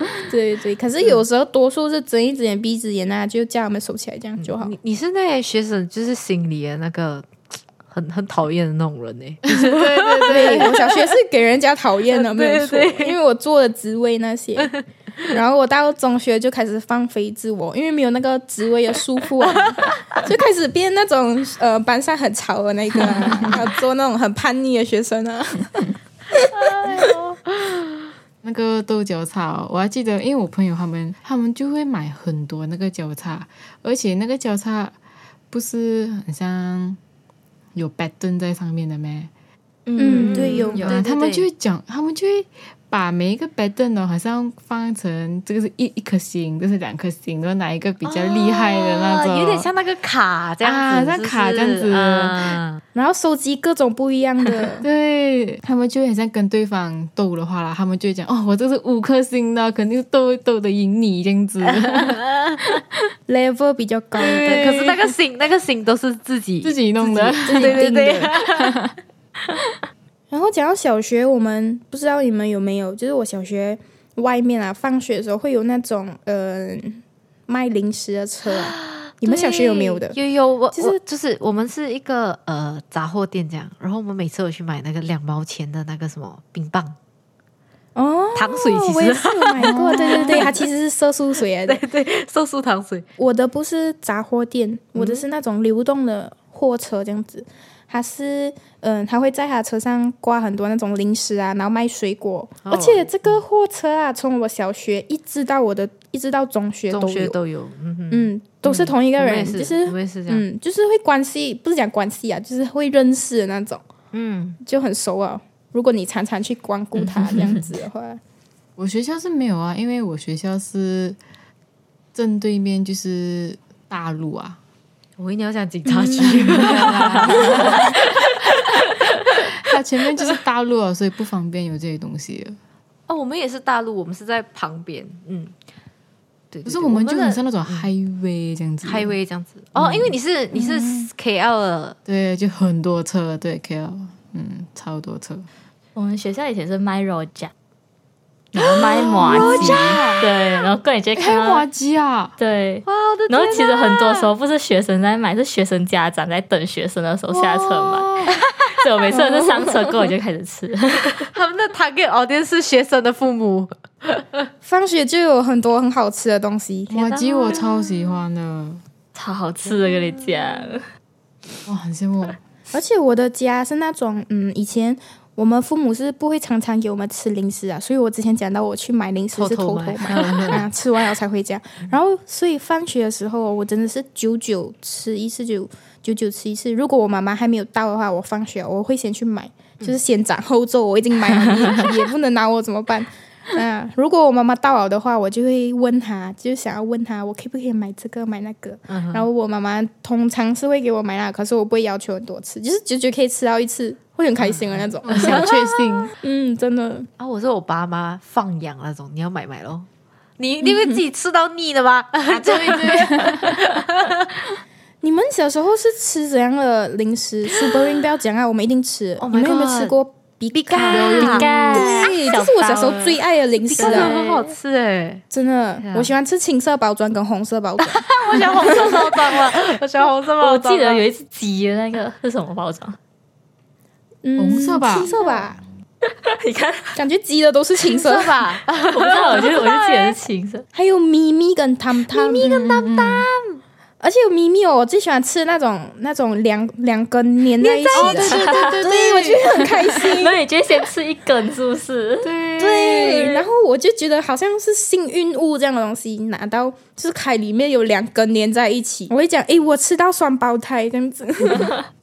对对，可是有时候多数是睁一只眼闭一只眼啊，就叫他们收起来，这样就好。嗯你你是那学生，就是心里的那个很很讨厌的那种人哎、对对对对，我小学是给人家讨 厌的，没对有错，因为我做的职位那些。然后我到中学就开始放飞自我，因为没有那个职位的束缚啊，就开始变那种呃班上很吵的那个、啊，还有做那种很叛逆的学生啊。那个豆角叉哦，我还记得，因为我朋友他们，他们就会买很多那个交叉，而且那个交叉不是很像有 pattern 在上面的咩？嗯对有有啊对对他们对就会讲，他们就会把每一个 pattern 呢，好像放成这个是一一颗星，这是两颗星，然后哪一个比较厉害的那种，啊有点像那个卡这样子，啊像是不是卡这样子，啊然后收集各种不一样的对他们就很像跟对方斗的话啦，他们就会讲哦，我这是五颗星的，肯定是斗斗得赢你这样子。 level 比较高的。对，可是那个心，那个心都是自己自己弄的， 对对对， 然后讲到小学，我们不知道你们有没有，就是我小学外面啊，放学的时候会有那种呃卖零食的车啊、 你们小学有没有的？有有，我就是我就是我们是一个呃杂货店这样，然后我们每次有去买那个两毛钱的那个什么冰棒哦，糖水，其我也实是有买过，对对对，它其实是色素 水来的。对寿司糖水，我的不是杂货嗯店，我的是那种流动的货车这样子。它是，嗯，它会在它车上挂很多那种零食啊，然后卖水果。哦而且这个货车啊，从我小学一直到我的，一直到中学都中学有，都有，嗯哼，嗯，都是同一个我们也人，是，就是我们也是这样，嗯，就是会关系，不是讲关系啊，就是会认识的那种，嗯，就很熟啊。如果你常常去光顾他这样子的话，我学校是没有啊，因为我学校是正对面就是大陆 啊，我一定要讲警察局，它前面就是大陆啊，所以不方便有这些东西了。哦，我们也是大陆，我们是在旁边，嗯，对，对可是对我们就很的像那种 highway 这样子 highway 这样子，哦，因为你是你是 KL 的。对，就很多车，对 KL，嗯，超多车。我们学校以前是卖肉酱，然后卖麻哦吉，对，然后过年就会还看有哎到麻，吉啊！对。哇，我的然后其实很多时候不是学生在买，是学生家长在等学生的时候下车买。 哇所以我每次都是上车过我就开始吃。哦他们的 target audience 是学生的父母，放学就有很多很好吃的东西，麻吉我超喜欢的，超好吃的，跟你讲。哇，很羡 慕。而且我的家是那种，嗯，以前我们父母是不会常常给我们吃零食啊，所以我之前讲到我去买零食是偷偷偷买，偷啊，吃完了才回家。然后，所以放学的时候，我真的是久久吃一次，久久久吃一次。如果我妈妈还没有到的话，我放学我会先去买，就是先斩后奏。我已经买了， 也也不能拿我怎么办。嗯，如果我妈妈到了的话，我就会问她，就想要问她，我可不可以买这个买那个。然后我妈妈通常是会给我买啦，可是我不会要求很多次，就是久久可以吃到一次，会很开心的那种。小确幸， 嗯，真的，啊，我是我爸妈放养那种，你要买买咯。你你会自己吃到腻的吗？对对，你们小时候是吃怎样的零食？Super Ring 不要讲啊，我们一定吃。 Oh my 你们有没有 god 吃过比卡？饼干对，这是我小时候最爱的零食真的啊！很好吃欸哎！真的对啊，我喜欢吃青色包装跟红色包装。我想红色包装了，我想红色我包装。记得有一次鸡的那个是什么包装？嗯红色吧青色吧，你看，感觉急的都是青色。吧？我不知道，我就我就记得是青色。还有咪咪跟汤汤，咪咪跟汤汤。而且有咪咪哦，我最喜欢吃那种那种两两根粘在一起的，对对对对，我觉得很开心。 那你就先吃一根，是不是？对对，然后我就觉得好像是幸运物这样的东西，拿到就是开里面有两根连在一起，我会讲，诶，我吃到双胞胎这样子，